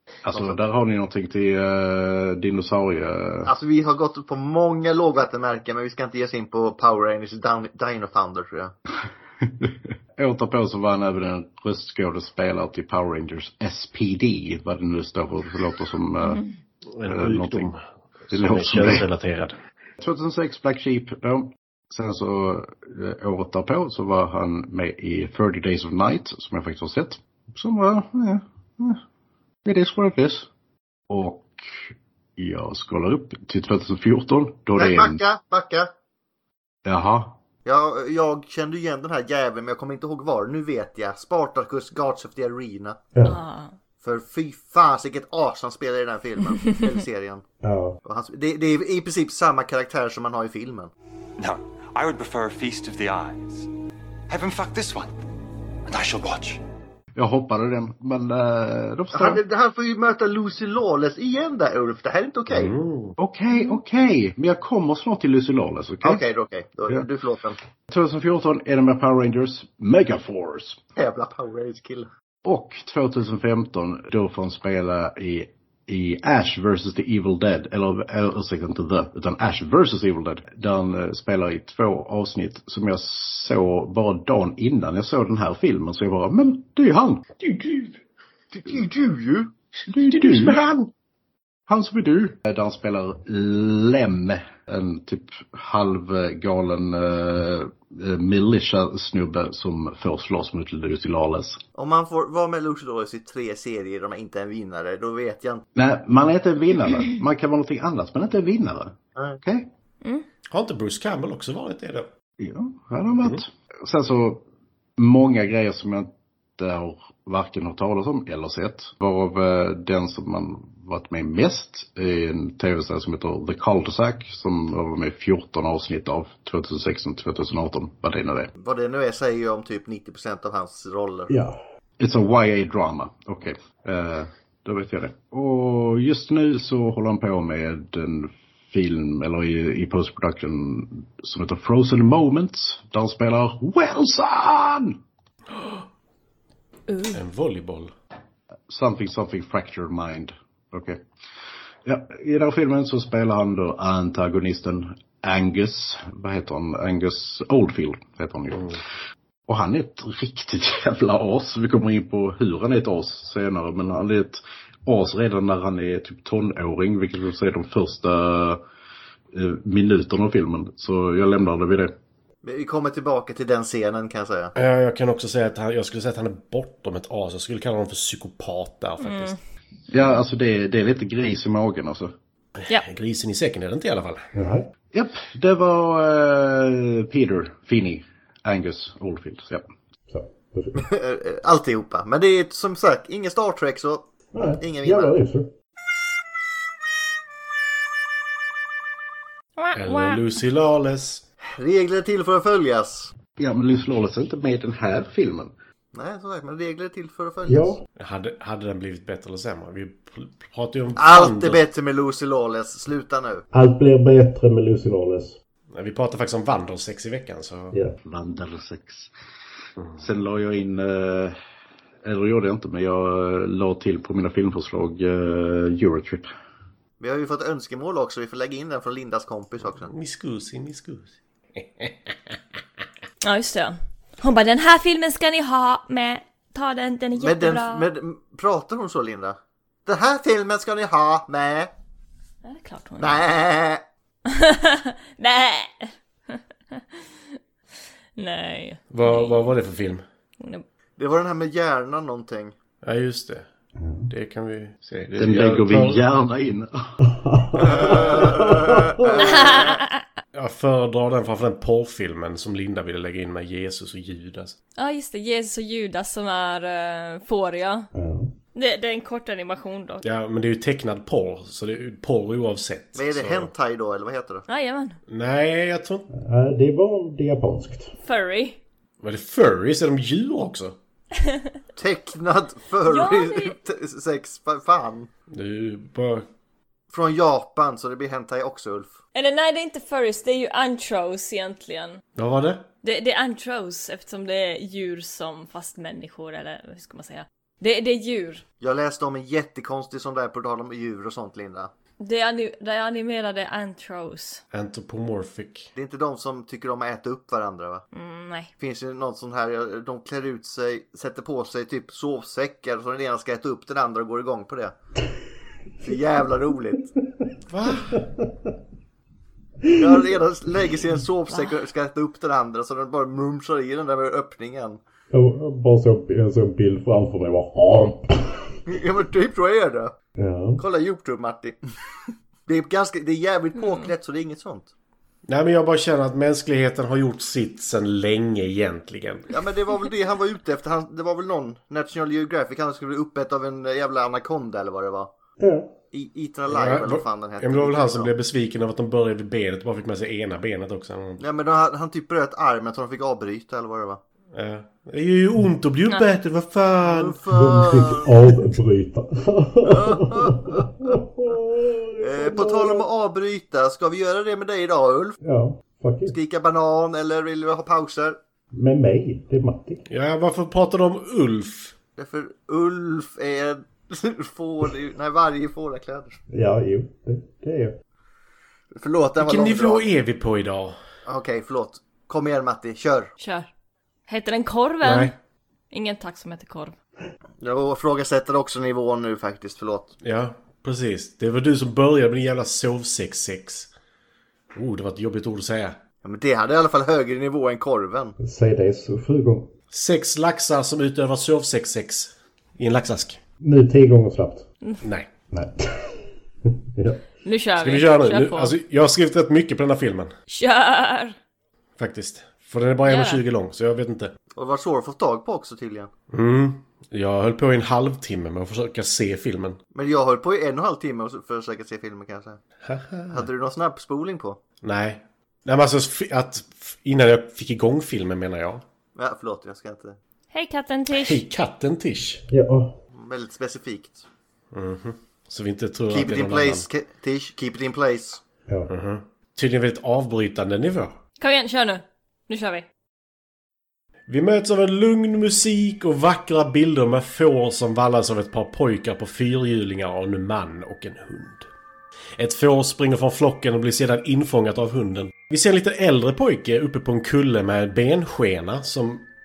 Alltså där har ni någonting till eh, dinosaurie... Alltså vi har gått på många lågvattenmärken men vi ska inte ge oss in på Power Rangers Dan- Dino Thunder tror jag. Året därpå så var han även en röstskådespelare till Power Rangers SPD, vad det nu står för. Det låter som... eh, Mm. En Eh, någonting. sjukdom Det som är låter som det. könsrelaterad. 2006 Black Sheep då. Sen så eh, året därpå så var han med i 30 Days of Night, som jag faktiskt har sett. Som var, eh, eh, it is what it is. Och jag scrollar upp till 2014 då det Nej, är en... backa, backa! Jaha. Jag, jag kände igen den här jäveln men jag kommer inte ihåg var. Nu vet jag. Spartacus Guards of the Arena. Ja. Ah. För fy fan vilket as han spelar i den här filmen, eller serien. Ja. Och han- det, det är i princip samma karaktär som man har i filmen. No, I would prefer a feast of the eyes. Have him fuck this one, and I shall watch. Jag hoppade den, men eh, då förstår jag. Han, han får ju möta Lucy Lawless igen där Ulf, det här är inte okej. Okej, okej. Men jag kommer snart till Lucy Lawless, Mm. okej? Okej, då, okej. Då- Ja. Du är förlåten. 2014 är det med Power Rangers Megaforce. Jävla Power Rangers-kille. Och 2015 då får hon spela i, i Ash vs. The Evil Dead. Eller, eller ursäkta, inte The. Utan Ash vs. Evil Dead. Där hon eh, spelar i två avsnitt som jag såg bara dagen innan jag såg den här filmen. Så jag bara, men det är ju han! Det är ju du! Det är ju du ju! Det är ju du som är han! Han som är du! Eh, Där han spelar Lem. En typ halvgalen uh, militia-snubbe som får slåss mot Lucy Lawless. Om man får vara med Lucy Lawless i tre serier och man inte är en vinnare, då vet jag inte. Nej, man är inte en vinnare. Man kan vara någonting annat, men inte en vinnare. Nej. Okej? Har inte Bruce Campbell också varit det då? Ja, här har de varit. Mm. Sen så, många grejer som jag inte har varken hört talas om eller sett. Varav eh, den som man varit med mest är en tv-serie som heter The Cul-de-sac som jag var med i 14 avsnitt av 2016 2018, vad det nu är. Vad det nu är säger jag om typ 90% av hans roller. Ja. It's a YA drama. Okej. Eh, då vet jag det. Och just nu så håller han på med en film, eller i, i postproduktion, som heter Frozen Moments. Där han spelar Wilson! En volleyboll. Something something fractured mind. Okej. Ja, i den här filmen så spelar han då antagonisten Angus. Vad heter han? Angus Oldfield heter han ju. Och han är ett riktigt jävla as. Vi kommer in på hur han är ett as senare. Men han är ett as redan när han är typ tonåring. Vilket vi får se de första eh, minuterna av filmen. Så jag lämnar det vid det. Men Vi kommer tillbaka till den scenen kan jag säga. Ja, Eh, Jag kan också säga att han, jag skulle säga att han är bortom ett as. Jag skulle kalla honom för psykopat där faktiskt. Ja, alltså det, är- det är lite gris i magen alltså. Ja. Grisen i säcken är det inte i alla fall. Jaha. Japp, det var eh, Peter Finney, Angus Oldfield. Ja. Så. precis. Alltihopa. Men det är som sagt, ingen Star Trek så Nej. Ingen Jävla vinnare. rusel. Eller Lucy Lawless. regler är till för att följas. ja, men Liz Lawless är inte med i den här filmen. Nej, som sagt, men regler är till för att följas. Ja. Hade, hade den blivit bättre eller sämre? Vi pr- pratar ju om... Allt är Vanders- bättre med Lucy Lawless, sluta nu. Allt blir bättre med Lucy Lawless. Nej, Vi pratar faktiskt om Wandersex i veckan så... Ja. Vandelsex. Sen la jag in, eh, eller gjorde jag inte, men jag eh, la till på mina filmförslag eh, Eurotrip. Vi har ju fått önskemål också, vi får lägga in den från Lindas kompis också. Miss Goosey, Miss Goosey. Ja, just det. Hon bara den här filmen ska ni ha med. Ta den, den är Men jättebra. den, men, pratar hon så Linda? Den här filmen ska ni ha med! Ja, det är klart hon gör. Nej! Nej. Nej. Vad, vad var det för film? Hon är... Det var den här med hjärnan någonting. Ja, just det. Det kan vi se. Det- Den jag lägger vi tar- gärna in. Jag föredrar den framför den porrfilmen som Linda ville lägga in med Jesus och Judas. Ja, just det. Jesus och Judas som är uh, fåriga. Ja. Det, det är en kort animation dock. Ja, men det är ju tecknad porr, så det är ju porr oavsett. Men är det så... hentai då eller vad heter det? Jajamän. Nej, jag tror inte... Eh, Det var det japanskt. Furry. Var det furries? Är de djur också? Tecknad Ja, furry det- te- sex, fa- fan. Det är ju bara... Från Japan så det blir hentai också Ulf. Eller nej, det är inte furries. Det är ju antros egentligen. Vad var det? Det, det är antros eftersom det är djur som fast människor eller hur ska man säga? Det, det är djur. Jag läste om en jättekonstig sån där på tal om djur och sånt Linda. Det är, ani- det är animerade antros. Anthropomorphic. Det är inte de som tycker om att äta upp varandra va? Mm, nej. Finns det någon sån här, eh, de klär ut sig, sätter på sig typ sovsäckar så den ena ska äta upp den andra och går igång på det. Så jävla roligt. Va? Den ena lägger sig i en sovsäck och ska äta upp den andra så den bara mumsar i den där med öppningen. Jag bara såg en sån bild framför mig. Bara, "Ja." Ja men typ så är det. ja. Kolla Youtube Matti. Det är, ganska, det är jävligt påklätt så det är inget sånt. Nej men jag bara känner att mänskligheten har gjort sitt sen länge egentligen. Ja men det var väl det han var ute efter. Han, det var väl någon National Geographic han skulle bli uppätt av en eh, jävla anakonda eller vad det var. Ja. I, Itra Live eller vad fan den Ja, hette. men det var väl han som blev besviken över att de började vid benet och bara fick med sig ena benet också. Mm. Nej men han, han typ bröt armen så de fick avbryta eller vad det var. Eh, Det är ju ont att bli uppäten, vad fan! De fick avbryta. Eh, på tal om att avbryta, ska vi göra det med dig idag Ulf? Ja, fuck it. Skrika banan eller vill du ha pauser? Med mig, det är Matti. Ja, varför pratar de om Ulf? Därför Ulf är får, i- nej varje får kläder. Ja, jo, det, det är jag. Förlåt, den var Vilken nivå långdragen. är vi på idag? Okej, förlåt. Kom igen Matti, kör. Kör. Heter den korven? Nej. Ingen tack som heter korv. Jag ifrågasätter också nivån nu faktiskt, förlåt. Ja, precis. Det var du som började med din jävla sovsex-sex. Oh, det var ett jobbigt ord att säga. Ja, men det hade i alla fall högre nivå än korven. Säg det så sju gånger. Sex laxar som utövar sovsex-sex. I en laxask. Nu tio gånger snabbt. Nej. Nej. ja. Nu kör Ska vi. vi köra nu? Kör nu på. alltså, jag har skrivit rätt mycket på den här filmen. Kör! Faktiskt. För den är bara Gör 1,20 lång, så jag vet inte. Och var svår att få tag på också tydligen. Mm. Jag höll på i en halvtimme med att försöka se filmen. Men jag höll på i en och en halv timme för att försöka se filmen kanske. Hade du någon snabbspoling på? Nej. Nej men alltså f- att f- innan jag fick igång filmen menar jag. Ja, förlåt, jag ska inte. Hej katten Tish! Hej katten Tish! ja. Väldigt specifikt. Så vi inte tror Keep att det it är någon in annan. place, Ke- Tish. Keep it in place. ja. Tydligen väldigt avbrytande nivå. Kom igen, kör nu! Nu kör vi! Vi möts av en lugn musik och vackra bilder med får som vallas av ett par pojkar på fyrhjulingar och en man och en hund. Ett får springer från flocken och blir sedan infångat av hunden. Vi ser en lite äldre pojke uppe på en kulle med en benskena som